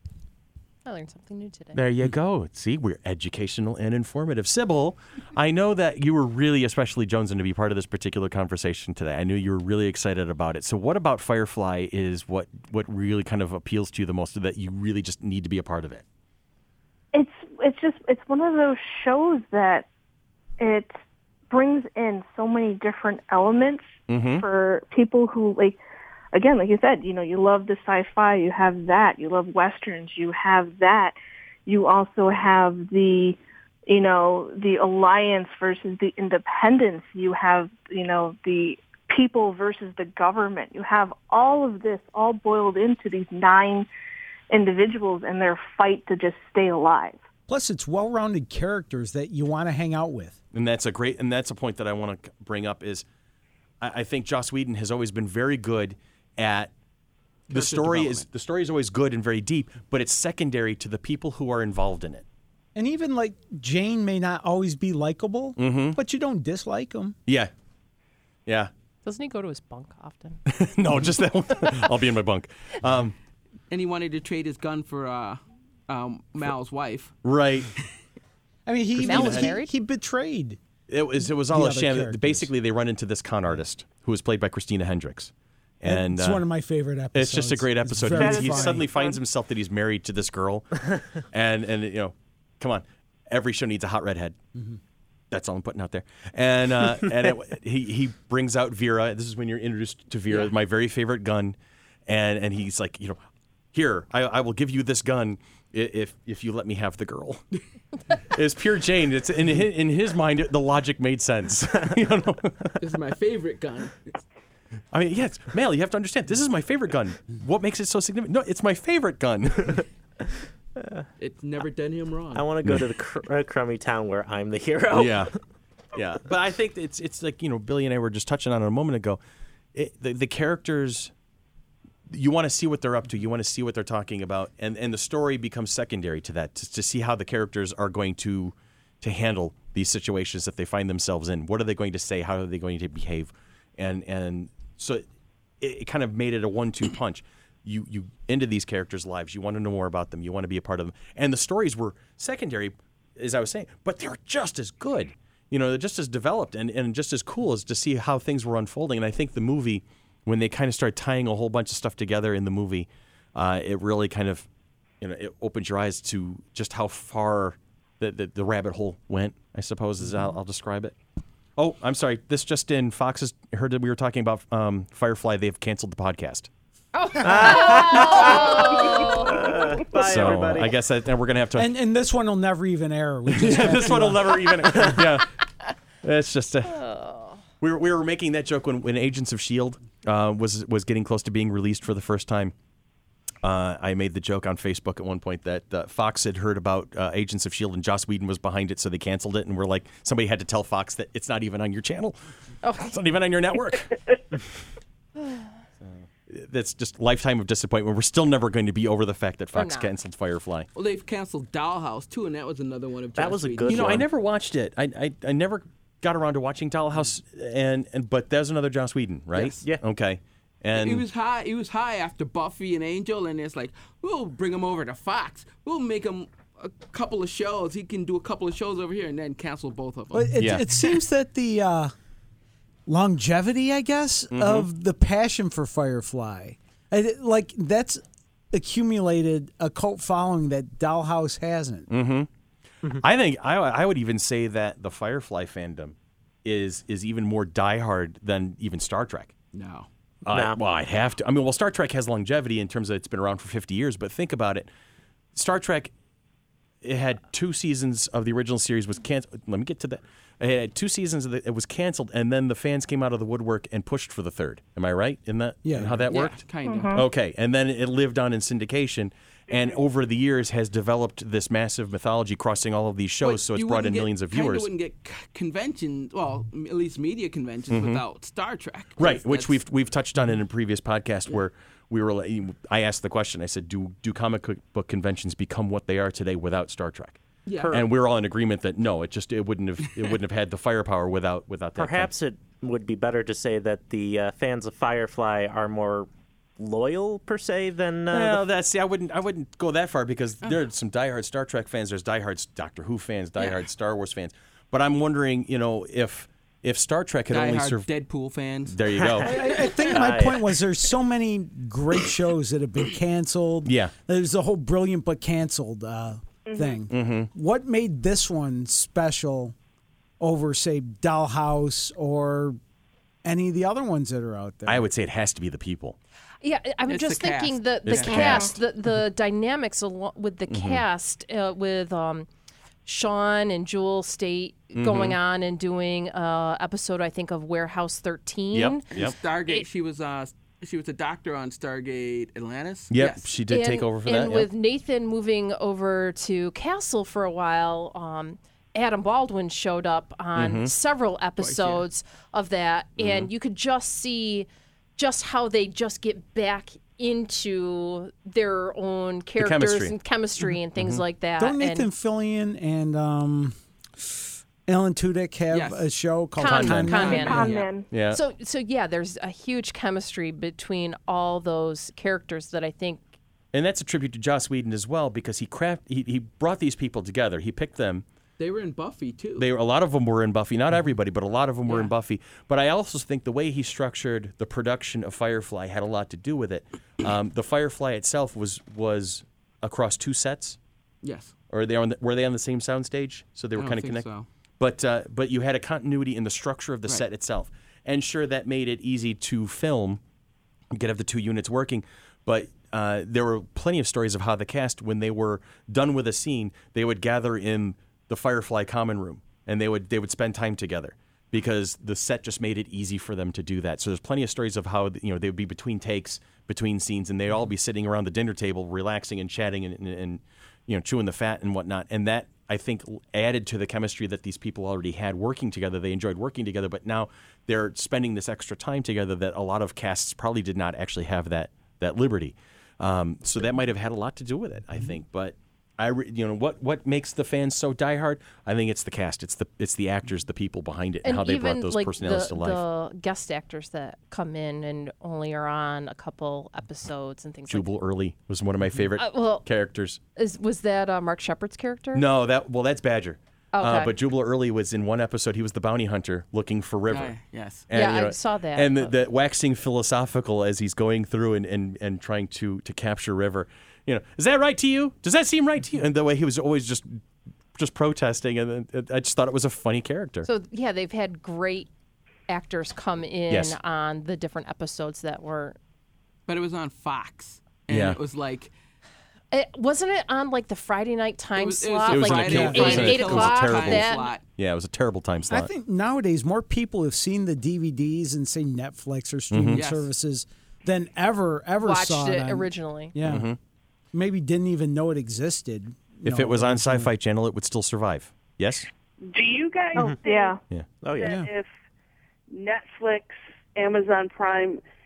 I learned something new today. there you go. See, we're educational and informative. Sybil, I know that you were really especially jonesing to be part of this particular conversation today. I knew you were really excited about it. So, what about Firefly is what what really kind of appeals to you the most? That you really just need to be a part of it. It's it's just it's one of those shows that it brings in so many different elements for people who like again like you said you know you love the sci-fi you have that you love westerns you have that you also have the you know the alliance versus the independence you have you know the people versus the government you have all of this all boiled into these nine individuals and their fight to just stay alive Plus, it's well-rounded characters that you want to hang out with. And that's a great, and that's a point that I want to bring up is, I, I think Joss Whedon has always been very good at the story is the story is always good and very deep, but it's secondary to the people who are involved in it. And even like Jane may not always be likable, Mm-hmm. but you don't dislike him. Yeah, yeah. Doesn't he go to his bunk often? No, just that. One. I'll be in my bunk. Um, And he wanted to trade his gun for uh, um, Mal's wife. right. I mean, he Mel was he, married? he betrayed. It was. It was all The a other sham. characters. Basically, they run into this con artist who was played by Christina Hendricks, and it's uh, one of my favorite episodes. It's just a great It's episode. very He, he funny. suddenly finds himself that he's married to this girl, and and you know, come on, every show needs a hot redhead. Mm-hmm. That's all I'm putting out there. And uh, and it, he he brings out Vera. This is when you're introduced to Vera, my very favorite gun, and and he's like, you know, here I, I will give you this gun i- if if you let me have the girl. it's pure Jane. It's in his, in his mind the logic made sense. you know? This is my favorite gun. It's- I mean, yes, Mel, you have to understand. This is my favorite gun. What makes it so significant? No, it's my favorite gun. It's never done him wrong. I want to go to the cr- uh, crummy town where I'm the hero. yeah, yeah. But I think it's it's like you know Billy and I were just touching on it a moment ago. It, the, the characters, you want to see what they're up to. You want to see what they're talking about, and and the story becomes secondary to that to, to see how the characters are going to to handle these situations that they find themselves in. What are they going to say? How are they going to behave? And and so it, it kind of made it a one-two punch. You you into these characters' lives. You want to know more about them. You want to be a part of them. And the stories were secondary, as I was saying, but they're just as good. You know, they're just as developed and, and just as cool as to see how things were unfolding. And I think the movie, when they kind of start tying a whole bunch of stuff together in the movie, uh, it really kind of, you know, it opens your eyes to just how far the, the, the rabbit hole went, I suppose, is how I'll describe it. Oh, I'm sorry. This just in. Fox has heard that we were talking about um, Firefly. They've canceled the podcast. Bye so everybody. I guess that, then we're going to have to. And and this one will never even air. We just have this to, one will uh, never even. yeah. It's just. A, we, were, we were E making that joke when, when Agents of S.H.I.E.L.D. Uh, was, was getting close to being released for the first time. Uh, I made the joke on Facebook at one point that uh, Fox had heard about uh, Agents of Shield and Joss Whedon was behind it, so they canceled it, and we're like, somebody had to tell Fox that it's not even on your channel, it's not even on your network. That's just lifetime of disappointment. We're still never going to be over the fact that Fox not. canceled Firefly. Well, they've canceled Dollhouse too, and that was another one of That Joss was a Whedon's- good You know, I one. never watched it. I, I, I never got around to watching Dollhouse, and, and but there's another Joss Whedon, right? Yes. Yeah. Okay. He And was high. He was high after Buffy and Angel, and it's like we'll bring him over to Fox. We'll make him a couple of shows. He can do a couple of shows over here, and then cancel both of them. But it, Yeah. it seems that the uh, longevity, I guess, Mm-hmm. of the passion for Firefly, I th- like that's accumulated a cult following that Dollhouse hasn't. I think I, I would even say that the Firefly fandom is is even more diehard than even Star Trek. no, I, Nah. well, I'd have to. I mean, well, Star Trek has longevity in terms of it's been around for 50 years, but think about it. Star Trek, it had two seasons of the original series was canceled. Let me get to that. It had two seasons of the, it was canceled, and then the fans came out of the woodwork and pushed for the third. Am I right in that? Yeah. in how that worked? kind of. Okay, and then it lived on in syndication, and over the years has developed this massive mythology crossing all of these shows. Oh, so it's brought in millions of You viewers, wouldn't get c- conventions, well, m- at least media conventions without Star Trek, Mm-hmm. right? That's- Which we've we've touched on in a previous podcast where we were. like- I asked the question. I said, "Do do comic book conventions become what they are today without Star Trek?" Yeah. and we're all in agreement that no, it just it wouldn't have it wouldn't have had the firepower without without that. kind- Perhaps it would be better to say that the uh, fans of Firefly are more loyal per se than uh, Well, that's see, I wouldn't, I wouldn't go that far because Uh-huh. there are some diehard Star Trek fans. There's diehard Doctor Who fans, diehard Star Wars fans. But I'm wondering, you know, if if Star Trek had only diehard served. Deadpool fans. There you go. I, I think my point was there's so many great shows that have been canceled. Yeah. there's the whole brilliant but canceled uh, Mm-hmm. thing. Mm-hmm. What made this one special over, say, Dollhouse or any of the other ones that are out Uh, there? I would say it has to be the people. Yeah, I- I'm It's just the thinking cast. the the It's the Mm-hmm. cast, the the dynamics alo- with the cast uh, with um, Sean and Jewel State going Mm-hmm. on and doing uh episode I think of Warehouse 13. Yep. Yep. Stargate. she was uh, she was a doctor on Stargate Atlantis. Yep. Yes. She did take And- over for and that. with Yep. Nathan moving over to Castle for a while, um, Adam Baldwin showed up on Mm-hmm. several episodes of that, and you could just see just how they just get back into their own characters chemistry. Mm-hmm. and chemistry and things like that. Don't and- Nathan Fillion and um, Alan Tudyk have Yes. a show called Con Man. Con Con Man? Man. Con Yeah. Man. Yeah. so so yeah, there's a huge chemistry between all those characters that I think and that's a tribute to Joss Whedon as well because he craft he, he brought these people together. He picked them. They were in Buffy too. They were, a lot of them were in Buffy. Not Mm-hmm. everybody, but a lot of them were in Buffy. But I also think the way he structured the production of Firefly had a lot to do with it. Um, the Firefly itself was was across two sets. yes. or they on the, were they on the same soundstage? So they were don't kind of think connected. so. But uh, but you had a continuity in the structure of the set itself, and sure that made it easy to film. You could have the two units working, but. Uh, there were plenty of stories of how the cast, when they were done with a scene, they would gather in the Firefly common room and they would they would spend time together because the set just made it easy for them to do that. So there's plenty of stories of how you know they would be between takes, between scenes, and they'd all be sitting around the dinner table, relaxing and chatting and, and, and you know, chewing the fat and whatnot. And that I think l- added to the chemistry that these people already had working together. They enjoyed working together, but now they're spending this extra time together that a lot of casts probably did not actually have that that liberty. Um, so that might have had a lot to do with it, I think. But I, re- you know, what what makes the fans so diehard? I think it's the cast, it's the it's the actors, the people behind it, and, how they brought those personalities the, to life. The guest actors that come in and only are on a couple episodes and things Jubal Early was one of my favorite Mm-hmm. Uh, well- characters. like is, was that uh, Mark Shepard's character? No, that well, that's Badger. Uh, Okay. but Jubal Early was in one episode. He was the bounty hunter looking for River. Yeah, yes. And, Yeah, you I know, saw that, Oh. And the, but- the waxing philosophical as he's going through and, and, and trying to, to capture River. You know, is that right to you? Does that seem right to you? And the way he was always just just protesting, and then- I just thought it was a funny character. So yeah, they've had great actors come in Yes. on the different episodes that were. But it was on Fox, and Yeah. it was like It, wasn't it on like the Friday night time it was, slot, It was like on a kill- eight, it was eight, on a eight kill- it was a o'clock? terrible that slot. yeah, it was a terrible time I slot. think nowadays more people have seen the DVDs and say Netflix or streaming Yes. services than ever ever Mm-hmm. watched saw it on- originally. Yeah, maybe didn't even know it existed. you Mm-hmm. If know, it was on originally. Sci Fi Channel, it would still survive. Yes? Do you guys think Yeah. Yeah. Oh yeah. that if Netflix, Amazon Prime